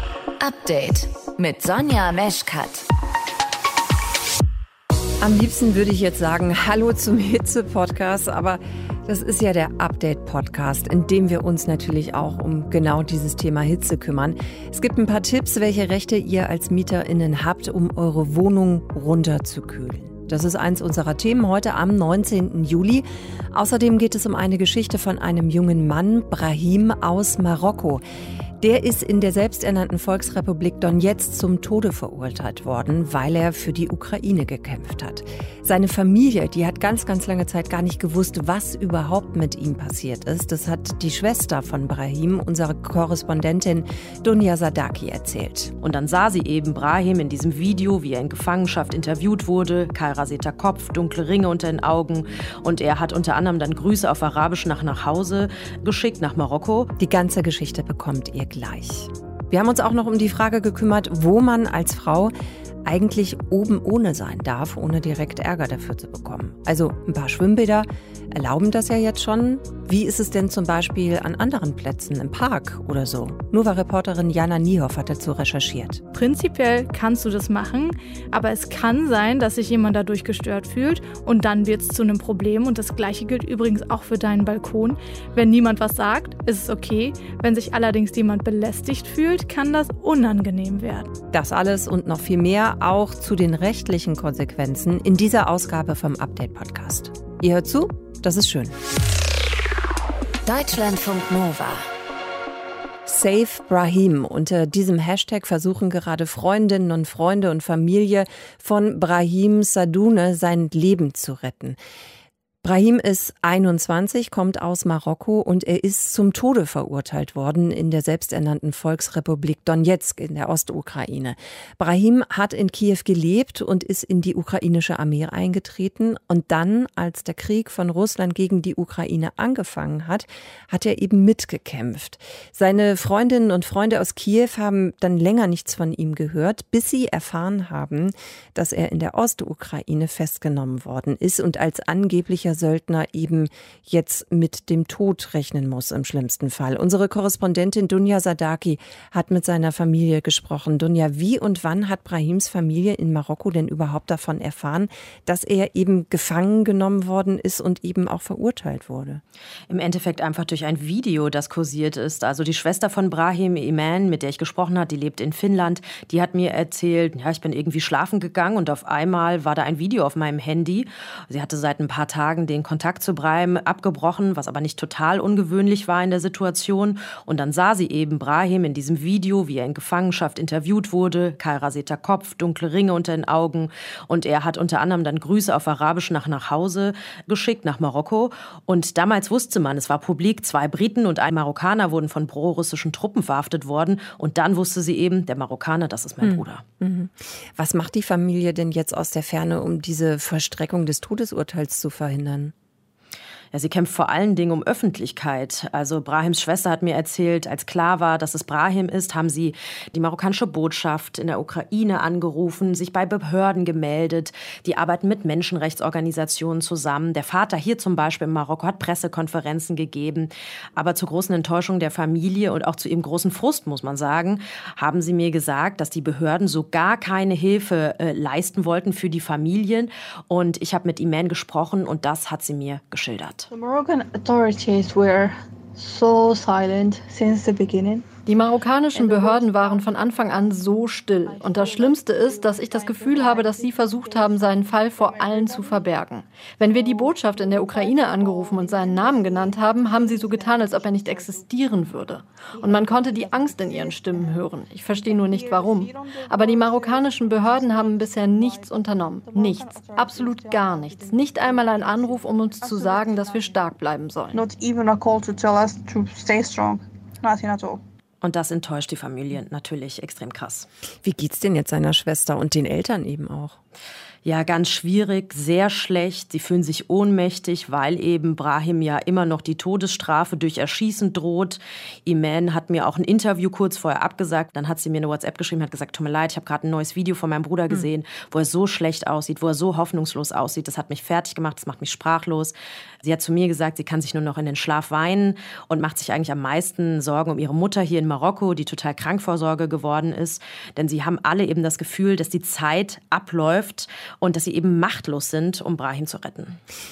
Update mit Sonja Meschkat. Am liebsten würde ich jetzt sagen, hallo zum Hitze-Podcast, aber das ist ja der Update-Podcast, in dem wir uns natürlich auch um genau dieses Thema Hitze kümmern. Es gibt ein paar Tipps, welche Rechte ihr als MieterInnen habt, um eure Wohnung runterzukühlen. Das ist eins unserer Themen heute am 19. Juli. Außerdem geht es um eine Geschichte von einem jungen Mann, Brahim aus Marokko. Der ist in der selbsternannten Volksrepublik Donetsk zum Tode verurteilt worden, weil er für die Ukraine gekämpft hat. Seine Familie, die hat ganz, ganz lange Zeit gar nicht gewusst, was überhaupt mit ihm passiert ist. Das hat die Schwester von Brahim, unsere Korrespondentin Dunja Sadaki, erzählt. Und dann sah sie eben Brahim in diesem Video, wie er in Gefangenschaft interviewt wurde, kahl rasierter Kopf, dunkle Ringe unter den Augen. Und er hat unter anderem dann Grüße auf Arabisch nach nach Hause geschickt, nach Marokko. Die ganze Geschichte bekommt ihr gleich. Wir haben uns auch noch um die Frage gekümmert, wo man als Frau eigentlich oben ohne sein darf, ohne direkt Ärger dafür zu bekommen. Also ein paar Schwimmbäder erlauben das ja jetzt schon. Wie ist es denn zum Beispiel an anderen Plätzen, im Park oder so? Nova-Reporterin Jana Niehoff hat dazu recherchiert. Prinzipiell kannst du das machen, aber es kann sein, dass sich jemand dadurch gestört fühlt und dann wird es zu einem Problem. Und das Gleiche gilt übrigens auch für deinen Balkon. Wenn niemand was sagt, ist es okay. Wenn sich allerdings jemand belästigt fühlt, kann das unangenehm werden. Das alles und noch viel mehr auch zu den rechtlichen Konsequenzen in dieser Ausgabe vom Update-Podcast. Ihr hört zu? Das ist schön. Deutschlandfunk Nova. Save Brahim. Unter diesem Hashtag versuchen gerade Freundinnen und Freunde und Familie von Brahim Sadune sein Leben zu retten. Brahim ist 21, kommt aus Marokko und er ist zum Tode verurteilt worden in der selbsternannten Volksrepublik Donetsk in der Ostukraine. Brahim hat in Kiew gelebt und ist in die ukrainische Armee eingetreten. Und dann, als der Krieg von Russland gegen die Ukraine angefangen hat, hat er eben mitgekämpft. Seine Freundinnen und Freunde aus Kiew haben dann länger nichts von ihm gehört, bis sie erfahren haben, dass er in der Ostukraine festgenommen worden ist und als angeblicher mancher Söldner eben jetzt mit dem Tod rechnen muss im schlimmsten Fall. Unsere Korrespondentin Dunja Sadaki hat mit seiner Familie gesprochen. Dunja, wie und wann hat Brahims Familie in Marokko denn überhaupt davon erfahren, dass er eben gefangen genommen worden ist und eben auch verurteilt wurde? Im Endeffekt einfach durch ein Video, das kursiert ist. Also die Schwester von Brahim Iman, mit der ich gesprochen habe, die lebt in Finnland, die hat mir erzählt, ja, ich bin irgendwie schlafen gegangen und auf einmal war da ein Video auf meinem Handy. Sie hatte seit ein paar Tagen Tagen den Kontakt zu Brahim abgebrochen, was aber nicht total ungewöhnlich war in der Situation. Und dann sah sie eben Brahim in diesem Video, wie er in Gefangenschaft interviewt wurde, kahl rasierter Kopf, dunkle Ringe unter den Augen. Und er hat unter anderem dann Grüße auf Arabisch nach nach Hause geschickt, nach Marokko. Und damals wusste man, es war publik, zwei Briten und ein Marokkaner wurden von pro-russischen Truppen verhaftet worden. Und dann wusste sie eben, der Marokkaner, das ist mein mhm. Bruder. Mhm. Was macht die Familie denn jetzt aus der Ferne, um diese Verstreckung des Todesurteils zu verhindern? Ändern? Ja, sie kämpft vor allen Dingen um Öffentlichkeit. Also Brahims Schwester hat mir erzählt, als klar war, dass es Brahim ist, haben sie die marokkanische Botschaft in der Ukraine angerufen, sich bei Behörden gemeldet. Die arbeiten mit Menschenrechtsorganisationen zusammen. Der Vater hier zum Beispiel in Marokko hat Pressekonferenzen gegeben. Aber zur großen Enttäuschung der Familie und auch zu ihrem großen Frust, muss man sagen, haben sie mir gesagt, dass die Behörden so gar keine Hilfe äh, leisten wollten für die Familien. Und ich habe mit Iman gesprochen und das hat sie mir geschildert. The Moroccan authorities were so silent since the beginning. Die marokkanischen Behörden waren von Anfang an so still. Und das Schlimmste ist, dass ich das Gefühl habe, dass sie versucht haben, seinen Fall vor allen zu verbergen. Wenn wir die Botschaft in der Ukraine angerufen und seinen Namen genannt haben, haben sie so getan, als ob er nicht existieren würde. Und man konnte die Angst in ihren Stimmen hören. Ich verstehe nur nicht warum. Aber die marokkanischen Behörden haben bisher nichts unternommen. Nichts. Absolut gar nichts. Nicht einmal ein Anruf, um uns zu sagen, dass wir stark bleiben sollen. Not even a call to tell us to stay strong. Nothing at all. Und das enttäuscht die Familie natürlich extrem krass. Wie geht's denn jetzt seiner Schwester und den Eltern eben auch? Ja, ganz schwierig, sehr schlecht. Sie fühlen sich ohnmächtig, weil eben Brahim ja immer noch die Todesstrafe durch Erschießen droht. Iman hat mir auch ein Interview kurz vorher abgesagt. Dann hat sie mir eine WhatsApp geschrieben, hat gesagt, tut mir leid, ich habe gerade ein neues Video von meinem Bruder hm. gesehen, mhm. wo er so schlecht aussieht, wo er so hoffnungslos aussieht. Das hat mich fertig gemacht, das macht mich sprachlos. Sie hat zu mir gesagt, sie kann sich nur noch in den Schlaf weinen und macht sich eigentlich am meisten Sorgen um ihre Mutter hier in Marokko, die total Krankvorsorge geworden ist. Denn sie haben alle eben das Gefühl, dass die Zeit abläuft und dass sie eben machtlos sind, um Brahim zu retten.